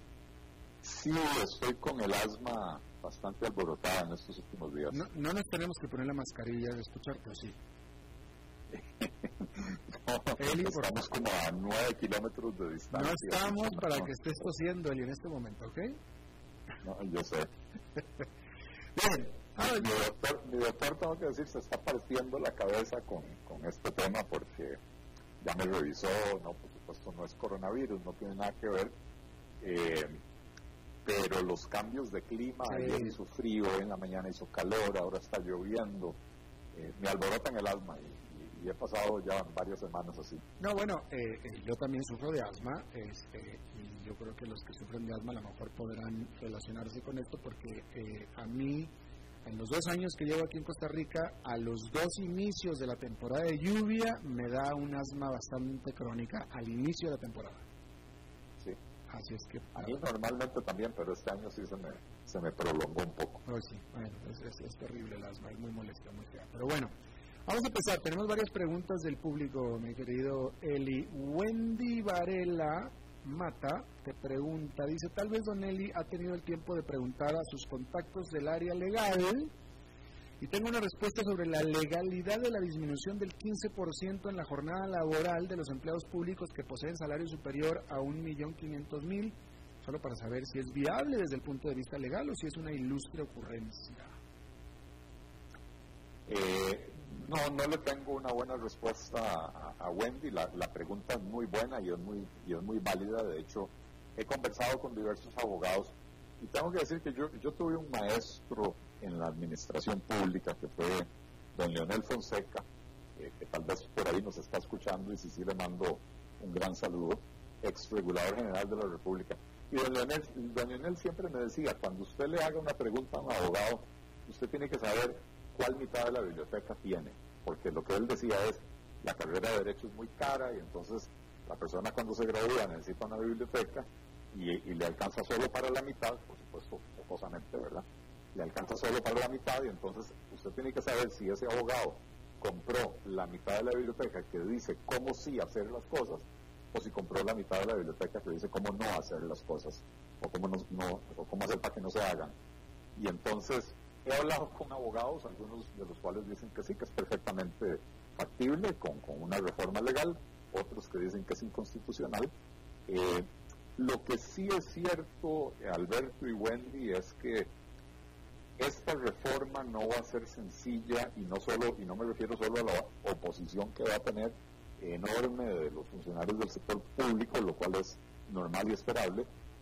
Sí, estoy con el asma bastante alborotada en estos últimos días. No, no nos tenemos que poner la mascarilla de escucharte, sí? Eli, estamos como a 9 kilómetros de distancia. No estamos para que estés tosiendo, Eli, en este momento, ¿ok? No, yo sé. Bien. mi, doctor, mi doctor, tengo que decir, se está partiendo la cabeza con, con este tema porque ya me revisó, no, supuesto no es coronavirus, no tiene nada que ver, eh, pero los cambios de clima, ayer hizo frío, en la mañana hizo calor, ahora está lloviendo, eh, me alborotan el asma y, he pasado ya varias semanas así. No, bueno, eh, yo también sufro de asma, este, y yo creo que los que sufren de asma a lo mejor podrán relacionarse con esto porque a mí en los dos años que llevo aquí en Costa Rica, a los dos inicios de la temporada de lluvia, me da un asma bastante crónica al inicio de la temporada. Sí. Así es que... A mí normalmente también, pero este año sí se me, se me prolongó un poco. Oh, sí, bueno, es, terrible el asma, es muy molesto, muy fea. Pero bueno, vamos a empezar. Tenemos varias preguntas del público, mi querido Eli. Wendy Varela Mata te pregunta, dice, tal vez Don Eli ha tenido el tiempo de preguntar a sus contactos del área legal y tengo una respuesta sobre la legalidad de la disminución del 15% en la jornada laboral de los empleados públicos que poseen salario superior a 1.500.000, solo para saber si es viable desde el punto de vista legal o si es una ilustre ocurrencia. Eh, no, no le tengo una buena respuesta a, Wendy. La, pregunta es muy buena y es muy, y es muy válida. De hecho, he conversado con diversos abogados y tengo que decir que yo, yo tuve un maestro en la administración pública que fue don Leonel Fonseca, eh, que tal vez por ahí nos está escuchando y si sí le mando un gran saludo, ex regulador general de la República. Y don Leonel, don Leonel siempre me decía, cuando usted le haga una pregunta a un abogado, usted tiene que saber cuál mitad de la biblioteca tiene, porque lo que él decía es, la carrera de Derecho es muy cara y entonces la persona cuando se gradúa necesita una biblioteca y, le alcanza solo para la mitad, por supuesto, focosamente, ¿verdad? Le alcanza solo para la mitad y entonces usted tiene que saber si ese abogado compró la mitad de la biblioteca que dice cómo sí hacer las cosas o si compró la mitad de la biblioteca que dice cómo no hacer las cosas o cómo, no, o cómo hacer para que no se hagan. Y entonces He hablado con abogados, algunos de los cuales dicen que sí, que es perfectamente factible con, una reforma legal, otros que dicen que es inconstitucional. Eh, lo que sí es cierto, Alberto y Wendy, es que esta reforma no va a ser sencilla y no solo y no me refiero solo a la oposición que va a tener enorme de los funcionarios del sector público, lo cual es normal y esperable,